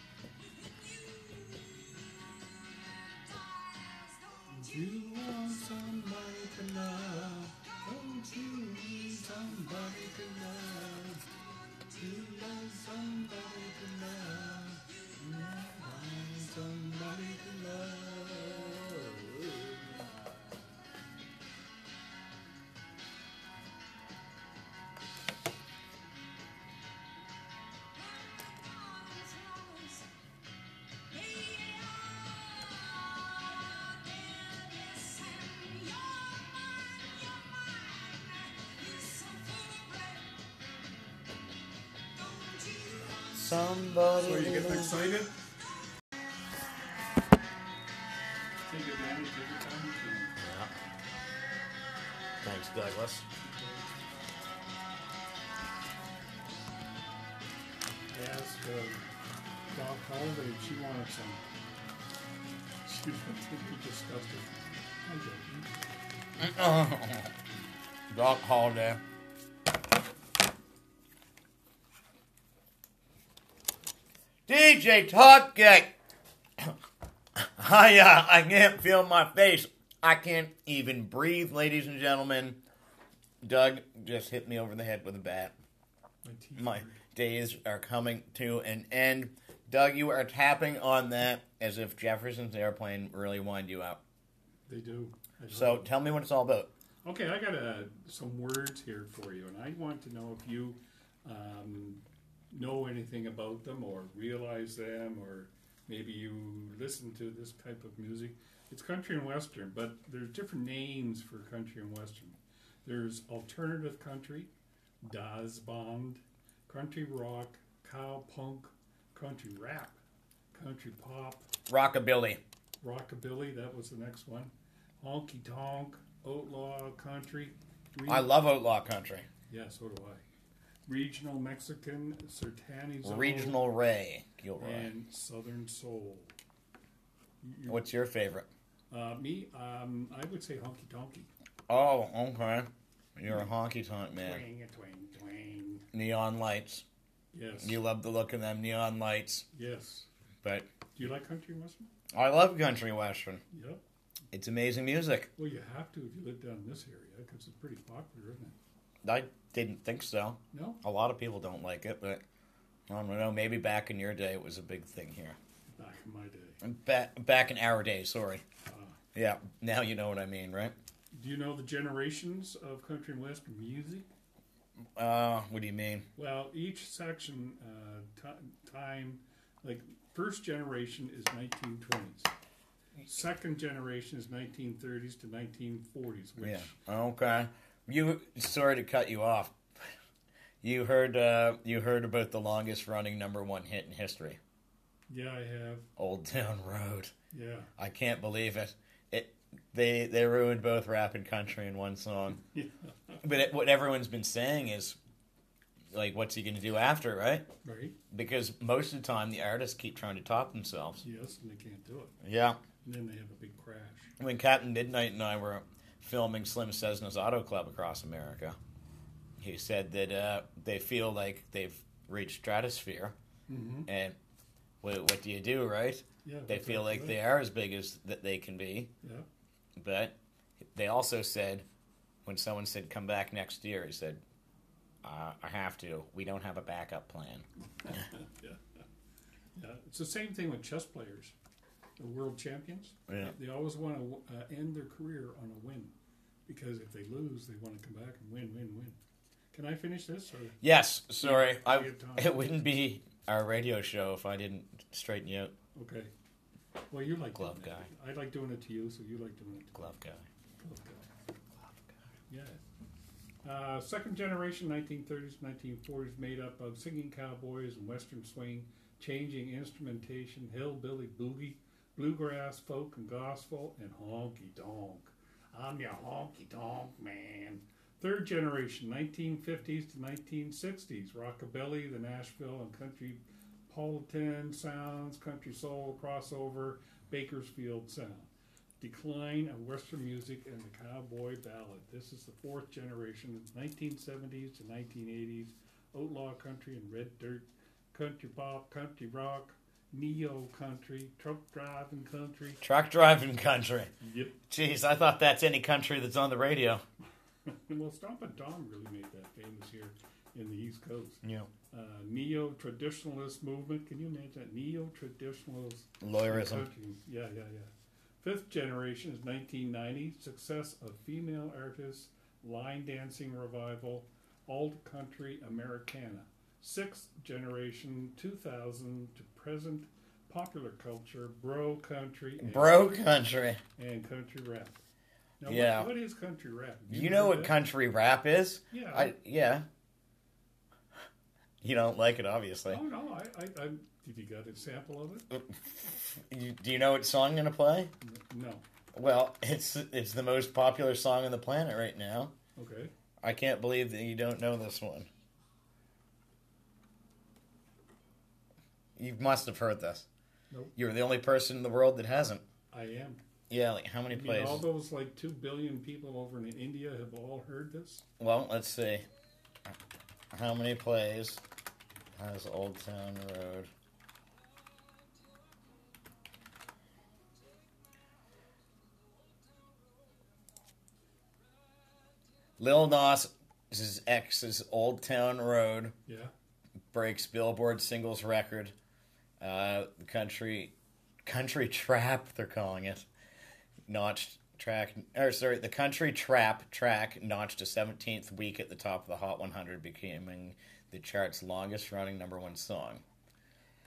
within you dies, don't you? You want somebody to love. Don't you need somebody to love? You love somebody to love. You want somebody to love. ah, ah, Somebody. So you getting excited? Take advantage of your time. you can. Thanks, Douglas. I asked uh, Doc Holliday if she wanted some. She didn't think we discussed it. I'm joking. Doc Holiday. DJ Topkick. I, uh, I can't feel my face. I can't even breathe, ladies and gentlemen. Doug just hit me over the head with a bat. My teeth. my hurt. days are coming to an end. Doug, you are tapping on that as if Jefferson's airplane really wound you up. They do. I don't So know. tell me what it's all about. Okay, I got uh, some words here for you, and I want to know if you um, know anything about them or realize them, or maybe you listen to this type of music. It's country and western, but there's different names for country and western. There's alternative country, Das Band, country rock, cow punk, country rap, country pop, Rockabilly. rockabilly. That was the next one. Honky tonk, outlaw country. Re- I love outlaw country. yeah, so do I. Regional Mexican, Sertani zone, Regional Ray Gilroy. and Southern soul. You- What's your favorite? Uh, me, um, I would say honky tonky. Oh, okay. You're a honky tonk man. Twang, twang, twang. Neon lights. Yes. You love the look of them neon lights. yes. But Do you like country western? I love country western. Yep. It's amazing music. Well, you have to if you live down in this area because it's pretty popular, isn't it? I didn't think so. No, A lot of people don't like it, but I don't know. Maybe back in your day, it was a big thing here. it back in my day. And Back back in our day, sorry. Uh-huh. Yeah, now you know what I mean, right? Do you know the generations of country and western music? Uh, what do you mean? Well, each section uh, ti time, like first generation is 1920s. Second generation is 1930s to 1940s, which Yeah. Okay. You sorry to cut you off. You heard uh, you heard about the longest running number one hit in history, yeah, I have. Old Town Road. Yeah. I can't believe it. It they they ruined both rap and country in one song. Yeah. But it, what everyone's been saying is, like, what's he going to do after, right? Right? Because most of the time the artists keep trying to top themselves. Yes, and they can't do it. Yeah. And then they have a big crash. When Captain Midnight and I were filming Slim Cessna's Auto Club across America, he said that uh, they feel like they've reached stratosphere, Mm-hmm. and what, what do you do, right? Yeah. They feel like they they. are as big as that they can be, Yeah. but they also said when someone said come back next year, he said, uh, "I have to. We don't have a backup plan." Yeah. It's the same thing with chess players, the world champions. Yeah. They always want to uh, end their career on a win because if they lose, they want to come back and win, win, win. Can I finish this? Or? Yes, sorry. I, Good time. it wouldn't be our radio show if I didn't straighten you out, Okay. Well, you like Glove doing it. I like doing it to you, so you like doing it to glove guy. glove guy. Yeah. Uh, second generation, 1930s, 1940s, made up of singing cowboys and western swing, changing instrumentation, hillbilly boogie, bluegrass, folk, and gospel, and honky tonk. I'm your honky tonk man. Third generation, 1950s to 1960s, rockabilly, the Nashville and country Politan sounds, country soul crossover, Bakersfield sound. Decline of Western music and the cowboy ballad. This is the fourth generation, 1970s to 1980s, outlaw country and red dirt, country pop, country rock, neo country, truck driving country. Truck driving country. Yep. Jeez, I thought that's any country that's on the radio. well, Stompin' Tom really made that famous here in the East Coast. Yeah. Uh, neo traditionalist movement. Can you imagine that? Neo traditionalist Lawyerism. Coaching. Yeah, yeah, yeah. Fifth generation is 1990. Success of female artists, line dancing revival, old country Americana. Sixth generation, 2000 to present, popular culture, bro country, and, Bro country. and country rap. Now, Yeah. what, what is country rap? You, know heard what that? country rap is? Yeah. I, yeah. You don't like it, obviously. Oh no, I, I, I did you got a sample of it? You, do you know what song I'm going to play? No. Well, it's it's the most popular song on the planet right now. Okay. I can't believe that you don't know this one. You must have heard this. Nope. You're the only person in the world that hasn't. I am. Yeah, like how many You mean plays? all those like two billion people over in India have all heard this? Well, let's see. How many plays has Old Town Road? Lil Nas X's Old Town Road Yeah. breaks Billboard singles record. Uh, the country, country trap, they're calling it, notched track. Or sorry, the country trap track notched a 17th week at the top of the Hot 100, becoming the chart's longest-running number one song.